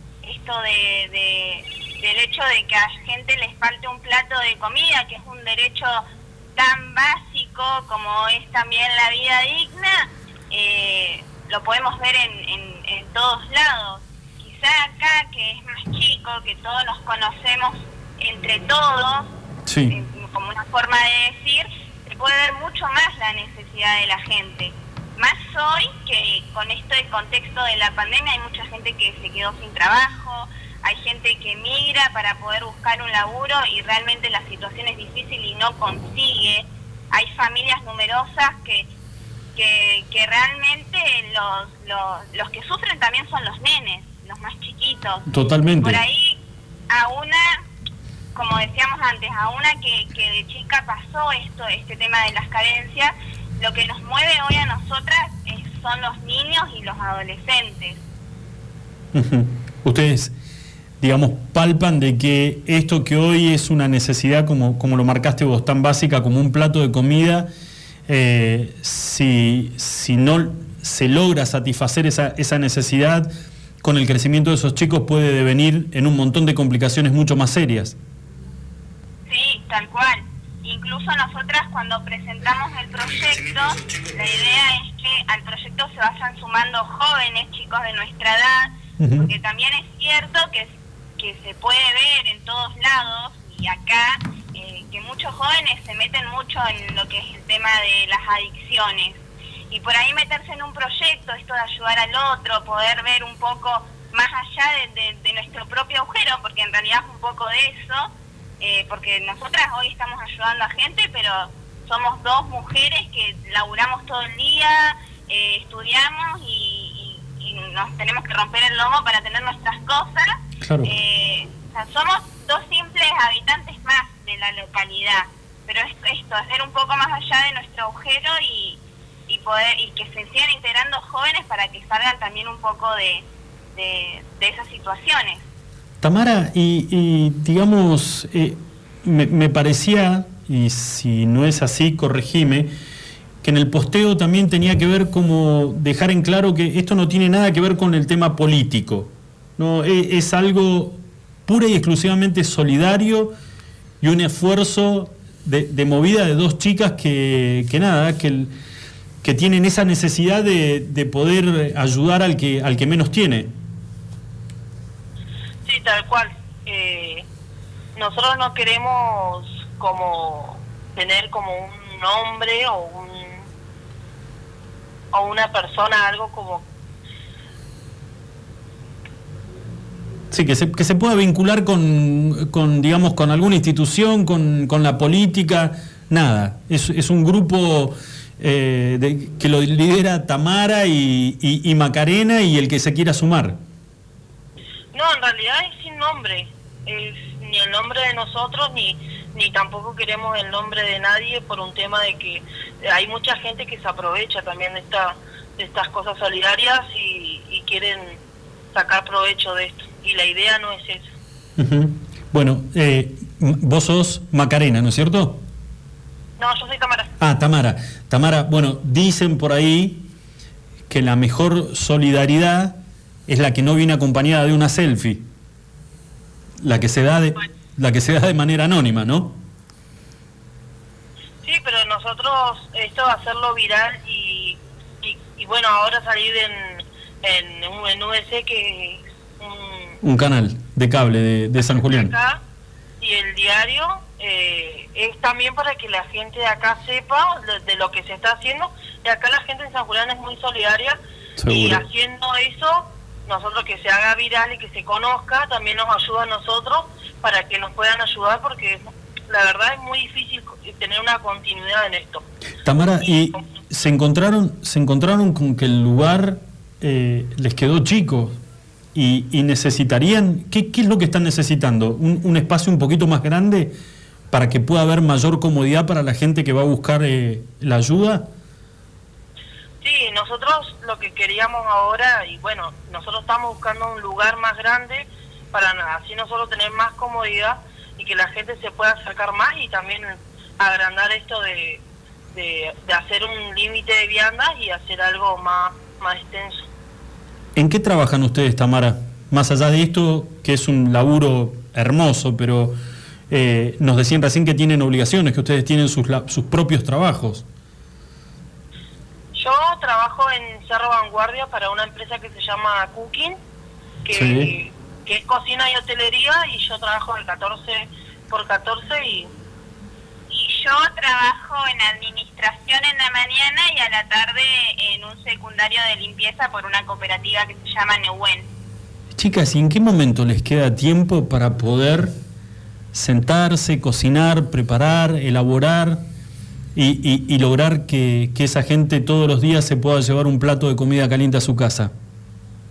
esto de- del hecho de que a gente les falte un plato de comida, que es un derecho tan básico como es también la vida digna, eh, lo podemos ver en, en- en todos lados. Quizá acá, que es más chico, que todos nos conocemos entre todos, Sí. como una forma de decir, se puede ver mucho más la necesidad de la gente. Más hoy que con esto del contexto de la pandemia hay mucha gente que se quedó sin trabajo, hay gente que migra para poder buscar un laburo y realmente la situación es difícil y no consigue. Hay familias numerosas que, que, que realmente los, los, los que sufren también son los nenes, los más chiquitos. Totalmente. Por ahí a una, como decíamos antes, a una que, que de chica pasó esto, este tema de las carencias, lo que nos mueve hoy a nosotras es- son los niños y los adolescentes. Ustedes, digamos, palpan de que esto que hoy es una necesidad, como, como lo marcaste vos, tan básica como un plato de comida, eh, si, si no se logra satisfacer esa, esa necesidad, con el crecimiento de esos chicos puede devenir en un montón de complicaciones mucho más serias. Sí, tal cual. Incluso nosotras cuando presentamos el proyecto, la idea es que al proyecto se vayan sumando jóvenes, chicos de nuestra edad, porque también es cierto que, que se puede ver en todos lados y acá eh, que muchos jóvenes se meten mucho en lo que es el tema de las adicciones. Y por ahí meterse en un proyecto, esto de ayudar al otro, poder ver un poco más allá de, nuestro propio agujero, porque en realidad es un poco de eso, eh, porque nosotras hoy estamos ayudando a gente, pero somos dos mujeres que laburamos todo el día, eh, estudiamos y nos tenemos que romper el lomo para tener nuestras cosas. Claro. Eh, o sea, somos dos simples habitantes más de la localidad, pero es esto, es ver un poco más allá de nuestro agujero y, y poder y que se sigan integrando jóvenes para que salgan también un poco de, de, de esas situaciones. Tamara, y, y, digamos, eh, me, me parecía, y si no es así, corregime, en el posteo también tenía que ver como dejar en claro que esto no tiene nada que ver con el tema político, no E- es, algo pura y exclusivamente solidario y un esfuerzo de, movida de dos chicas que, nada, que, el- que tienen esa necesidad de, de poder ayudar al que, al que menos tiene. Sí, tal cual. Eh, nosotros no queremos como tener como un nombre o un o una persona algo como Sí, que se, que se pueda vincular con, con, digamos, con alguna institución, con, con la política, nada. Es, es un grupo eh, de- que lo lidera Tamara y, y- y Macarena y el que se quiera sumar. no en realidad es sin nombre es ni el nombre de nosotros ni ni tampoco queremos el nombre de nadie por un tema de que hay mucha gente que se aprovecha también de esta de estas cosas solidarias y, y quieren sacar provecho de esto y la idea no es esa Ujú. Bueno, eh, vos sos Macarena, ¿no es cierto? no yo soy Tamara Ah, Tamara. Tamara, bueno, dicen por ahí que la mejor solidaridad es la que no viene acompañada de una selfie. La que se da de, la que se da de manera anónima, ¿no? Sí, pero nosotros, esto hacerlo viral y, y, y bueno, ahora salir en, en, en UBC, que es un Un canal de cable de, de San Julián. acá, y el diario, eh, es también para que la gente de acá sepa de, de lo que se está haciendo. Y acá la gente en San Julián es muy solidaria y haciendo eso, nosotros que se haga viral y que se conozca, también nos ayuda a nosotros para que nos puedan ayudar porque la verdad es muy difícil tener una continuidad en esto. Tamara, y se encontraron, se encontraron con que el lugar eh, les quedó chico y, y necesitarían, ¿qué, qué es lo que están necesitando? ¿Un, un espacio un poquito más grande para que pueda haber mayor comodidad para la gente que va a buscar eh, la ayuda? Sí, nosotros lo que queríamos ahora, y bueno, nosotros estamos buscando un lugar más grande para na- así nosotros tener más comodidad y que la gente se pueda acercar más y también agrandar esto de, de, de hacer un límite de viandas y hacer algo más, más extenso. ¿En qué trabajan ustedes, Tamara? Más allá de esto, que es un laburo hermoso, pero eh, nos decían recién que tienen obligaciones, que ustedes tienen sus, la- sus propios trabajos. Yo trabajo en Cerro Vanguardia para una empresa que se llama Cooking, que, Sí. Que es cocina y hotelería, y yo trabajo de 14 por 14 y Y yo trabajo en administración en la mañana y a la tarde en un secundario de limpieza por una cooperativa que se llama Neuwen. Chicas, ¿y en qué momento les queda tiempo para poder sentarse, cocinar, preparar, elaborar y, y- y lograr que, que esa gente todos los días se pueda llevar un plato de comida caliente a su casa?